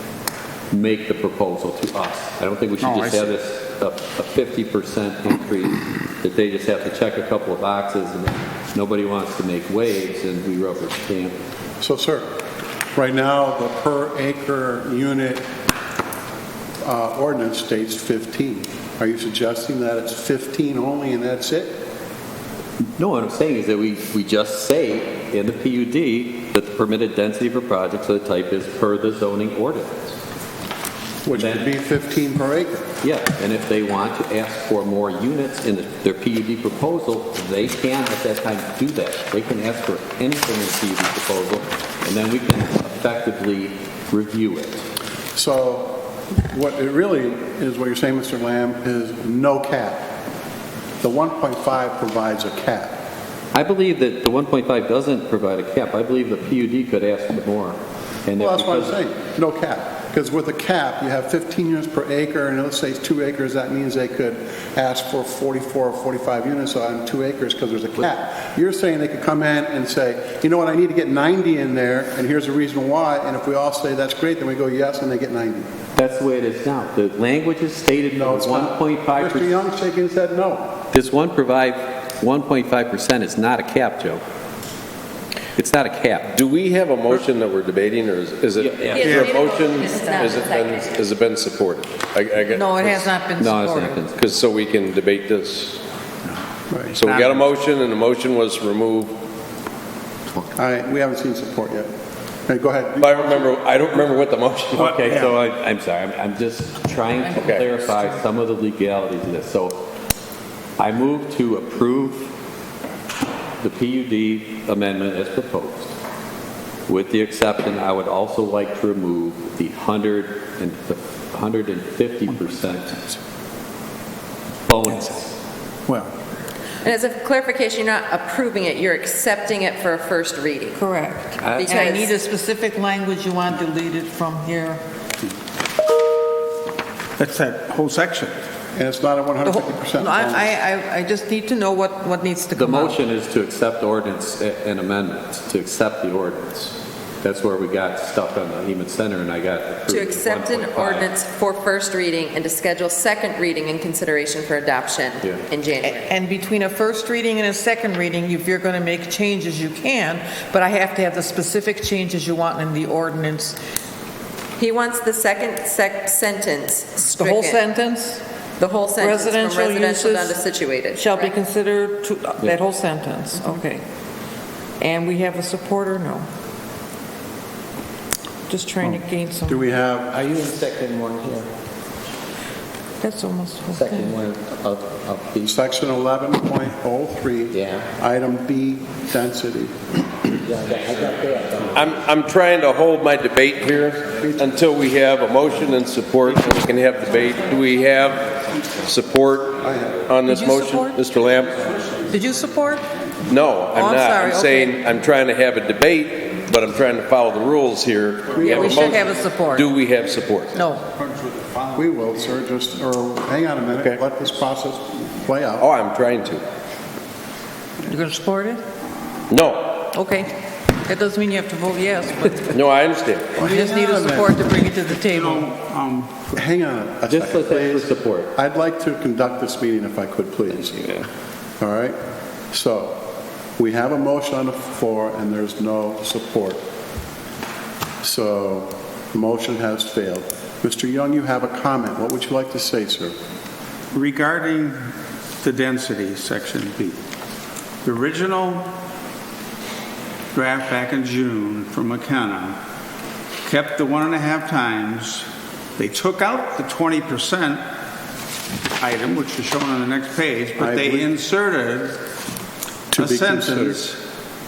make the proposal to us. I don't think we should Oh, I just have this, a a 50% increase, that they just have to check a couple of boxes, and nobody wants to make waves, and we rubber stamp So, sir, right now, the per acre unit uh, ordinance states 15. Are you suggesting that it's 15 only and that's it? No, what I'm saying is that we, we just say in the PUD that the permitted density for projects of the type is per the zoning ordinance. Which would be 15 per acre. Yeah, and if they want to ask for more units in their PUD proposal, they can at that time do that. They can ask for anything in the PUD proposal, and then we can effectively review it. So what it really is, what you're saying, Mr. Lamb, is no cap. The 1.5 provides a cap. I believe that the 1.5 doesn't provide a cap. I believe the PUD could ask for more. and that Well, that's what I'm because- saying, no cap. Because with a cap, you have 15 units per acre, and let's say it's two acres, that means they could ask for 44 or 45 units on two acres because there's a cap. You're saying they could come in and say, you know what, I need to get 90 in there, and here's the reason why, and if we all say that's great, then we go yes, and they get 90. That's the way it is now. The language is stated in No, it's not. 1.5%. Mr. Young shaking his head no. This one provide, 1.5% is not a cap, Joe. It's not a cap. Do we have a motion that we're debating, or is- is it, Yeah, yeah. is there a Yeah. motion? It's not Has it been, seconded. has it been supported? No, it has not been No, it's supported. not. cons- Because, so we can debate this. Right. So we got a motion, and the motion was removed. All right, we haven't seen support yet. All right, go ahead. I don't remember, I don't remember what the motion was. Okay, so I- I'm sorry, I'm- I'm just trying to Okay. clarify some of the legalities of this. So I move to approve the PUD amendment as proposed. With the exception, I would also like to remove the 100 and the 150% bonus. Well, And as a clarification, you're not approving it, you're accepting it for a first reading. Correct. I- And I Because- need a specific language you want deleted from here. That's that whole section. and it's not a The whole- 150% No, I, bonus. I- I, I just need to know what, what needs to The come out. motion is to accept ordinance a- and amendments, to accept the ordinance. That's where we got stuck on the Hemet Center, and I got approved To at accept an 1.5. ordinance for first reading and to schedule second reading and consideration for adoption Yeah. in January. And between a first reading and a second reading, if you're going to make changes, you can, but I have to have the specific changes you want in the ordinance. He wants the second sec- sentence The whole stricken. sentence The whole sentence, from Residential residential down uses to situated. shall be Correct. considered, to- uh, that whole sentence, okay. And we have a supporter, no? Just trying to gain Do some, we have Are you in second one here? that's almost the whole Second thing. one of, of these? Section 11.03. Yeah. Item B, density. Yeah, I got that. I'm, I'm trying to hold my debate here until we have a motion and support, and we can have debate. Do we have support on this Did you motion? support? Mr. Lamb? Did you support? No, Oh, I'm I'm not. sorry, I'm okay. saying, I'm trying to have a debate, but I'm trying to follow the rules here. Yeah, have we a should have motion. a support. Do we have support? No. We will, sir, just, or hang on a minute, Okay. let this process play out. Oh, I'm trying to. You're going to support it? No, Okay. That doesn't mean you have to vote yes, but no, I understand. we just need a support to bring it to the table. Um, Hang on a Just let's second, ask for please. support. I'd like to conduct this meeting if I could, please. All right? So, we have a motion on the floor and there's no support. So, the motion has failed. Mr. Young, you have a comment. What would you like to say, sir? Regarding the density, section B, the original draft back in June from McKenna kept the one and a half times. They took out the 20% item, which is shown on the next page, I but they believe- inserted To a be considered. sentence